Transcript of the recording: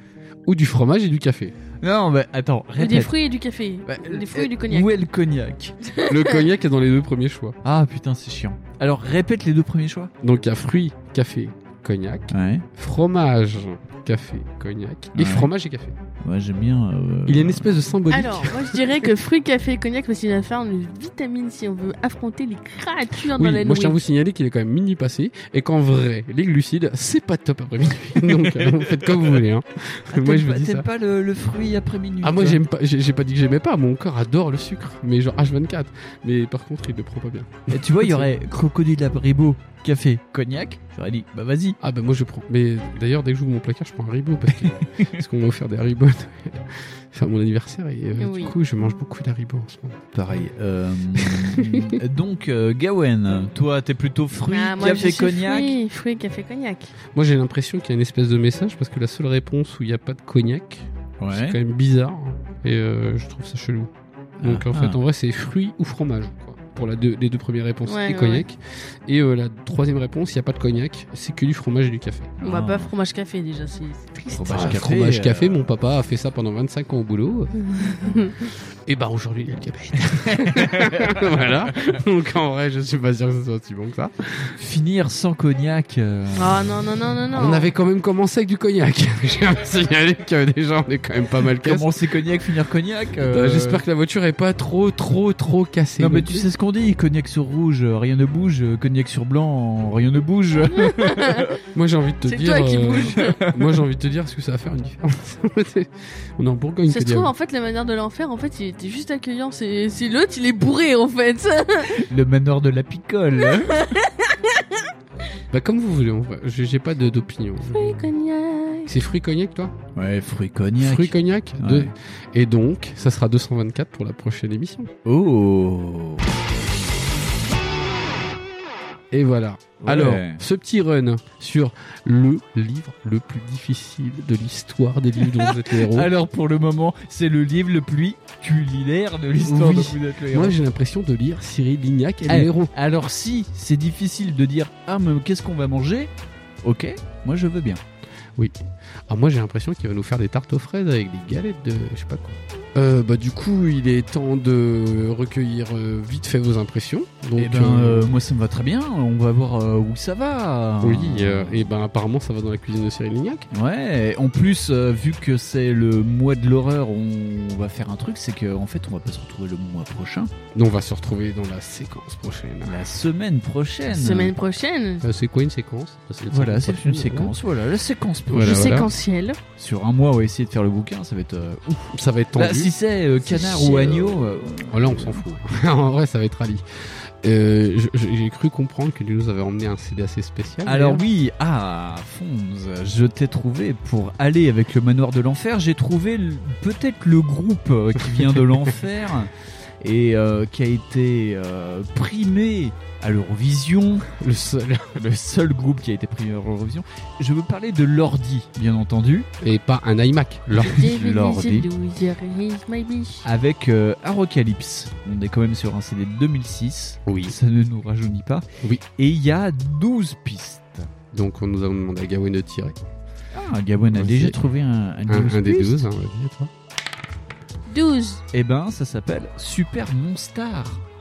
ou du fromage et du café Non, mais attends, Ou Des répète. fruits et du café. Bah, Des euh, fruits et du cognac. Où est le cognac Le cognac est dans les deux premiers choix. Ah putain, c'est chiant. Alors répète les deux premiers choix. Donc il y a fruits, café, cognac, Ouais. fromage, café, cognac, et Ouais. fromage et café. Moi j'aime bien. euh, Il y a une espèce de symbolique. Alors, moi je dirais que fruits, café et cognac, parce qu'il va falloir une vitamine si on veut affronter les créatures dans Oui, la moi je tiens à nuit. vous signaler qu'il est quand même minuit passé et qu'en vrai, les glucides, c'est pas top après minuit. Donc euh, vous faites comme vous voulez. hein. Ah, moi je vous dis ça. pas le, le fruit après minuit. Ah moi toi j'aime pas, j'ai j'ai pas dit que j'aimais pas, mon corps adore le sucre, mais genre H24. Mais par contre il le prend pas bien. Et tu vois, il y aurait crocodile abribo, café, cognac. J'aurais dit, bah vas-y. Ah bah moi je prends. Mais d'ailleurs dès que j'ouvre mon placard je prends un Haribo parce que- parce qu'on m'a offert des Haribo à Noël. enfin mon anniversaire et euh, Oui. du coup je mange beaucoup d'Haribo en ce moment. Pareil. euh, donc euh, Gawen, toi t'es plutôt fruit, Ah, moi, je café, suis cognac. Fruits, fruits, café, cognac. Moi j'ai l'impression qu'il y a une espèce de message parce que la seule réponse où il n'y a pas de cognac, c'est Ouais. quand même bizarre et euh, je trouve ça chelou. Donc Ah, en fait ah. en vrai c'est fruits ou fromage quoi. pour la deux- les deux premières réponses Ouais, et ouais, cognac. Et euh, la troisième réponse, il n'y a pas de cognac, c'est que du fromage et du café. On va pas fromage café déjà, c'est c'est triste. Fromage Ah, Bah, café, fromage euh, café, mon papa a fait ça pendant 25 ans au boulot. et bah aujourd'hui, il y a le diabète. voilà. Donc en vrai, je suis pas sûr que ce soit si bon que ça. Finir sans cognac. euh, Ah non, non, non, non, non. On avait quand même commencé avec du cognac. J'ai signalé que déjà, on est quand même pas mal cassé. Commencer cognac, finir cognac. Euh, euh, J'espère que la voiture est pas trop, trop, trop cassée. Non mais tu sais ce qu'on dit, cognac sur rouge, euh, rien ne bouge, euh, cognac sur blanc, euh, rien ne bouge. Moi j'ai envie de te C'est dire. toi qui euh, bouge. moi j'ai envie de te dire ce que ça va faire une différence. on est en Bourgogne. Ça se que trouve, diable. en fait, la manière de l'enfer, en fait, il était juste accueillant. C'est c'est l'autre, il est bourré, en fait. Le manoir de la picole. hein. Bah comme vous voulez. en vrai. J'ai j'ai pas de- d'opinion. Cognac. C'est fruit cognac toi ouais, fruit cognac. Fruit cognac. Ouais. deux. Et donc ça sera 224 pour la prochaine émission. Oh. Et voilà. Ouais. Alors ce petit run sur le livre le plus difficile de l'histoire des livres dont vous êtes les héros. Alors pour le moment, c'est le livre le plus culinaire de l'histoire Oui. de Vous êtes le héros. Moi j'ai l'impression de lire Cyril Lignac et Ah, les héros. Alors si c'est difficile de dire ah mais qu'est-ce qu'on va manger Ok, moi je veux bien. Ah, moi j'ai l'impression qu'il va nous faire des tartes aux fraises avec des galettes de je sais pas quoi. Euh, bah du coup il est temps de recueillir euh, vite fait vos impressions. Donc eh ben euh, euh, moi ça me va très bien. On va voir euh, où ça va. oui, euh, et ben apparemment ça va dans la cuisine de Cyril Lignac. Ouais, en plus, euh, vu que c'est le mois de l'horreur, on va faire un truc, c'est qu'en en fait, on va pas se retrouver le mois prochain, Donc on va se retrouver dans la séquence prochaine. la semaine prochaine. Semaine prochaine. Euh, c'est quoi une séquence Bah, une Voilà, séquence c'est une prochaine, euh, séquence, voilà, la séquence Voilà, du prochaine. voilà. séquentiel. Sur un mois, on va essayer de faire le bouquin, ça va être euh, ouf. voilà. Ça va être tendu. Là, si c'est euh, C'est canard chiant. ou agneau, euh, Oh, là on s'en fout. en vrai ça va être rallye. Euh, je- je- j'ai cru comprendre que tu nous avais emmené un CD assez spécial. Alors d'ailleurs. oui, ah, Fonz, je t'ai trouvé pour aller avec le manoir de l'enfer. J'ai trouvé l- peut-être le groupe euh, qui vient de l'enfer et euh, qui a été euh, primé à l'Eurovision, le seul le seul groupe qui a été primé à l'Eurovision. Je veux parler de l'ordi, bien entendu, et pas un iMac. Leur- Lordi. Lordi. avec euh, Arocalypse. On est quand même sur un CD de 2006, Oui. ça ne nous rajeunit pas. Oui. Et il y a 12 pistes. Donc on nous a demandé à Gawain de tirer. Ah, Gabon a Vas-y. déjà trouvé un, un Un, 12 un des pistes. deux, hein, on va dire, toi. 12. Eh ben, ça s'appelle Super Monstar,